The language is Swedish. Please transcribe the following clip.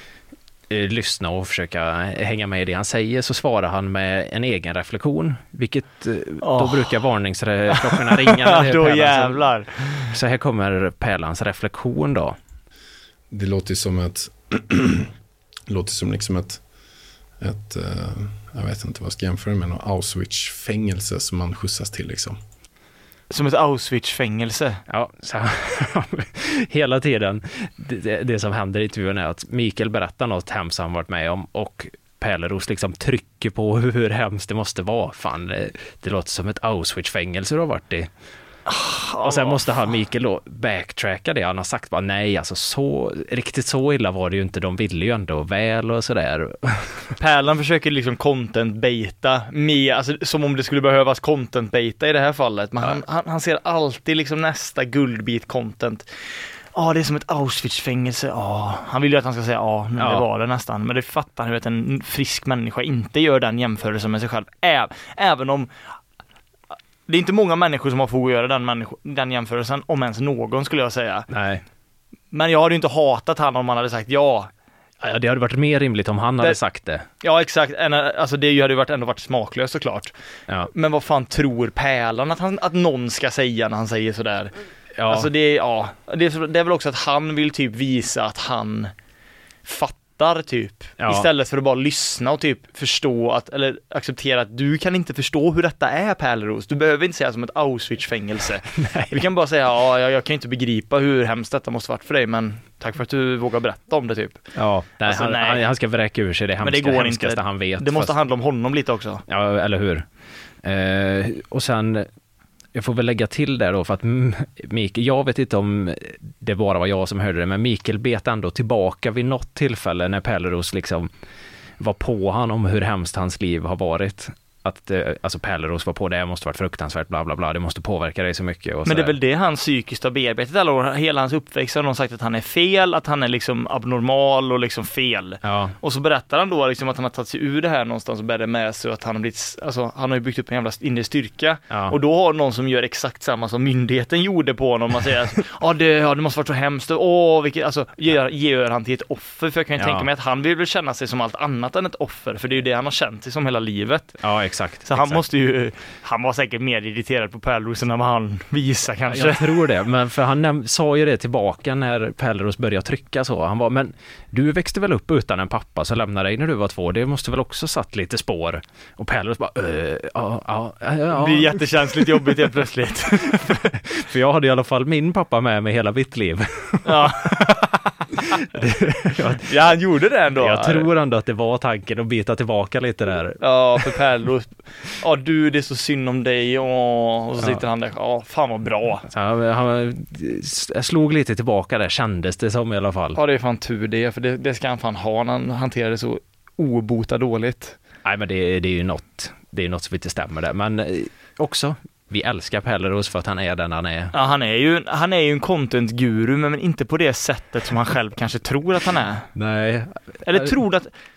lyssna och försöka hänga med i det han säger så svarar han med en egen reflektion, vilket eh, då Åh. brukar varningsklockorna ringa. när det är då pärlan som- jävlar. Så här kommer pärlans reflektion då. Det låter ju som ett... det låter som liksom ett... ett eh, jag vet inte vad jag ska jämföra med. Någon Auschwitz-fängelse som man skjutsas till liksom. Som ett Auschwitz-fängelse. Ja, så hela tiden. Det- Det, det som händer i intervjun är att Mikael berättar något hemskt han varit med om och Pärleros liksom trycker på hur hemskt det måste vara. Fan, det, det låter som ett Auschwitz-fängelse du har varit i. Och Alltså, sen måste han, Mikael då, backtracka det han har sagt. Bara, nej, alltså så, riktigt så illa var det ju inte. De ville ju ändå väl och sådär. Pärlan försöker liksom content-baita med, alltså som om det skulle behövas content-baita i det här fallet. Men han, han, han ser alltid liksom nästa guldbit-content. Ja, det är som ett Auschwitz-fängelse. Ja, han vill ju att han ska säga ja, men Ja. det var det nästan. Men det fattar han ju att en frisk människa inte gör den jämförelsen med sig själv. Ä- även om det är inte många människor som har fog att göra den, människo- den jämförelsen, om ens någon skulle jag säga. Nej. Men jag hade ju inte hatat han om han hade sagt ja, Ja, det hade varit mer rimligt om han hade Det- sagt det. Ja exakt, En- alltså det hade ju varit, ändå varit smaklöst såklart. Ja. Men vad fan tror Pärlan att, han, att någon ska säga när han säger sådär? Ja. Alltså det, är- ja, det, är- det är väl också att han vill typ visa att han fattar typ. Ja. Istället för att bara lyssna och typ förstå att, eller acceptera att du kan inte förstå hur detta är Pärleros. Du behöver inte säga som ett Auschwitz-fängelse. Du kan bara säga ja, jag, jag kan inte begripa hur hemskt detta måste varit för dig men tack för att du vågar berätta om det typ. ja, nej, Alltså, han, nej. Han, han ska vräka ur sig det, hemska, Men det går hemskaste inte. han vet. Det måste fast- handla om honom lite också. Ja, eller hur. Eh, och sen, jag får väl lägga till där då för att mm, Mikael, jag vet inte om det bara var jag som hörde det, men Mikael bet ändå tillbaka vid något tillfälle när Pärleros liksom var på han om hur hemskt hans liv har varit. att eh, alltså Pärleros var på det, här måste varit fruktansvärt, bla bla bla, det måste påverka dig så mycket. Och Men det är sådär. väl det han psykiskt har bearbetat alla år. Hela hans uppväxt har någon sagt att han är fel, att han är liksom abnormal och liksom fel. Ja, Och så berättar han då liksom att han har tagit sig ur det här någonstans och bär det med sig och att han har blivit, alltså han har ju byggt upp en jävla inre styrka. Ja. Och då har någon som gör exakt samma som myndigheten gjorde på honom. Man säger att ja det, ja, det måste varit så hemskt, åh vilket, alltså gör, gör han till ett offer. För jag kan ju Ja. tänka mig att han vill väl känna sig som allt annat än ett offer, för det är ju det han har känt sig som hela livet. ja exakt. Så han exakt. måste ju, han var säkert mer irriterad på pärlrosen än vad han visar kanske. Jag tror det, men för han näm- sa ju det tillbaka när Pärleros började trycka så. Han var, men du växte väl upp utan en pappa som lämnade dig när du var två? Det måste väl också satt lite spår? Och Pärleros bara, "Eh, ja, ja, ja, Det blir ja. jättekänsligt jobbigt helt plötsligt. För jag hade i alla fall min pappa med mig hela mitt liv. Ja. ja, han gjorde det ändå. Jag tror ändå att det var tanken att bita tillbaka lite där. Ja, för pärlor. Ja, du, det är så synd om dig. Åh. Och så Ja. sitter han där. Ja, fan vad bra. Så han, han s- slog lite tillbaka där, kändes det som i alla fall. Ja, det är fan tur det, för det, det ska han fan ha när han hanterar det så obota dåligt. Nej, men det, det är ju något, det är något som inte stämmer där. Men eh, också, vi älskar Pärleros för att han är den han är. Ja, han är ju, han är ju en content-guru, men men inte på det sättet som han själv kanske tror att han är. Nej, Eller tror du att,